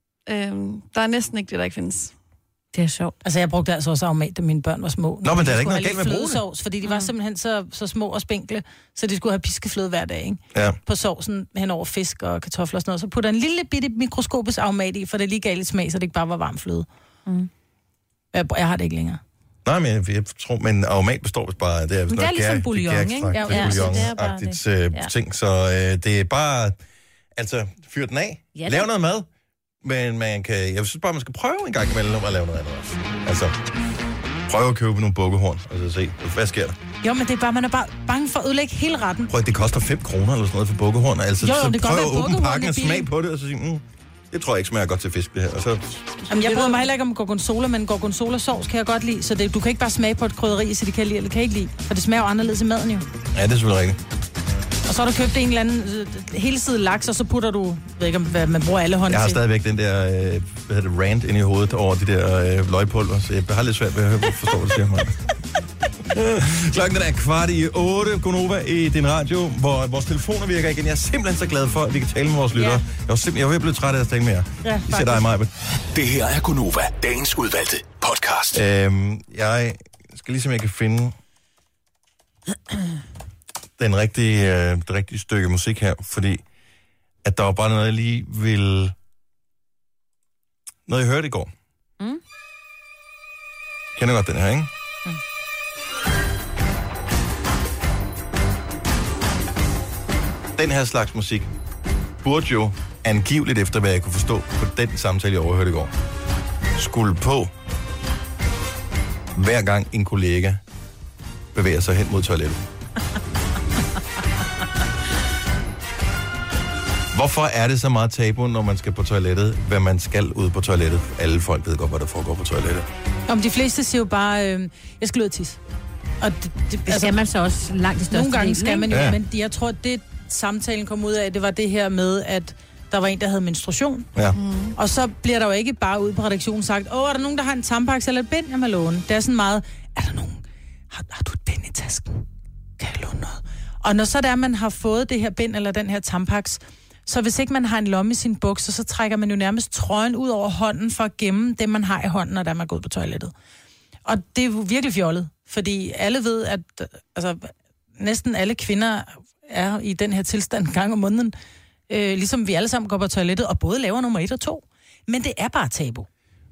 Øhm, der er næsten ikke det, der ikke findes. Det er sjovt. Altså, jeg brugte altså også aromat, da mine børn var små. men der er De da ikke skulle noget have galt lidt med at bruge det. flødesovs, fordi de Mm. var simpelthen så, så små og spinkle, så de skulle have piskefløde hver dag, ikke? Ja. På sovsen hen over fisk og kartofler og sådan noget. Så putter en lille bitte mikroskopisk aromat i, for det lige gav lidt smag, så det ikke bare var varm fløde. Mm. Jeg, jeg, har det ikke længere. Nej, men jeg, jeg tror, men aromat består vist bare... Det er, vist Men det er noget ligesom gær- bouillon, ikke? gærkstrakt, Ja, ja, så det er bare bouillon-agtigt det. øh, Ja. ting, så øh, det er bare... Altså, fyr den af. Ja, Ja, det- Lav noget mad. Men man kan, jeg synes bare, man skal prøve en gang imellem at lave noget andet. også. Altså, prøv at købe nogle bukkehorn, og så se, hvad sker der? Jo, men det er bare, man er bare bange for at ødelægge hele retten. Prøv, at- det koster 5 kroner eller sådan noget for bukkehorn. Altså, Jo, jo, så det kan prøv godt at være, åbne bukkehorn pakken er og smag billigt. på det, og så sige, mm, det tror jeg ikke smager godt til fisk, det her. Og så, Jamen, jeg bryder mig heller ikke om gorgonzola, men gorgonzola-sovs kan jeg godt lide, så det, du kan ikke bare smage på et krydderi, så de kan lide, eller kan ikke lide, for det smager jo anderledes i maden jo. ja, det er selvfølgelig rigtigt. Og så har du købt en eller anden øh, hele side laks, og så putter du, jeg ved ikke om hvad man bruger alle hånd Jeg har til. stadigvæk den der, øh, hvad hedder det, rant inde i hovedet over de der øh, løgpulver, så jeg har lidt svært ved at høre, hvor forstår det, siger mig. Klokken den er kvart i 8. Gunova i din radio, hvor vores telefoner virker igen. Jeg er simpelthen så glad for, at vi kan tale med vores lyttere. Jeg var simpelthen jeg var ved at blive træt af at tale med jer. Ja, Især dig, faktisk. Maja. Det her er Gunova, dagens udvalgte podcast. Øhm, jeg skal ligesom jeg kan finde den rigtige, øh, det rigtige stykke musik her, fordi at der var bare noget, jeg lige ville... Noget, jeg hørte i går. Mm. Kender godt den her, ikke? Den her slags musik burde jo angiveligt efter, hvad jeg kunne forstå på den samtale, jeg overhørte i går, skulle på hver gang en kollega bevæger sig hen mod toilettet. Hvorfor er det så meget tabu, når man skal på toilettet, hvad man skal ud på toilettet? Alle folk ved godt, hvad der foregår på toilettet. Om de fleste siger jo bare, øh, jeg skal ud og tisse. Og det, det, Det skal man så også langt det største Nogle gange del, skal ikke? man jo, Ja. ja. men jeg tror, det samtalen kom ud af, det var det her med, at der var en, der havde menstruation. Ja. Mm. Og så bliver der jo ikke bare ude på redaktionen sagt, åh, er der nogen, der har en tampaks eller et bind, jeg må låne? Det er sådan meget, er der nogen, har, har du et bind i tasken? Kan jeg låne noget? Og når så det er, man har fået det her bind eller den her tampaks, så hvis ikke man har en lomme i sin bukser, så trækker man jo nærmest trøjen ud over hånden for at gemme det, man har i hånden, når der er man går ud på toilettet. Og det er jo virkelig fjollet, fordi alle ved, at øh, altså, næsten alle kvinder er i den her tilstand en gang om måneden. Øh, ligesom vi alle sammen går på toilettet og både laver nummer et og to. Men det er bare tabu.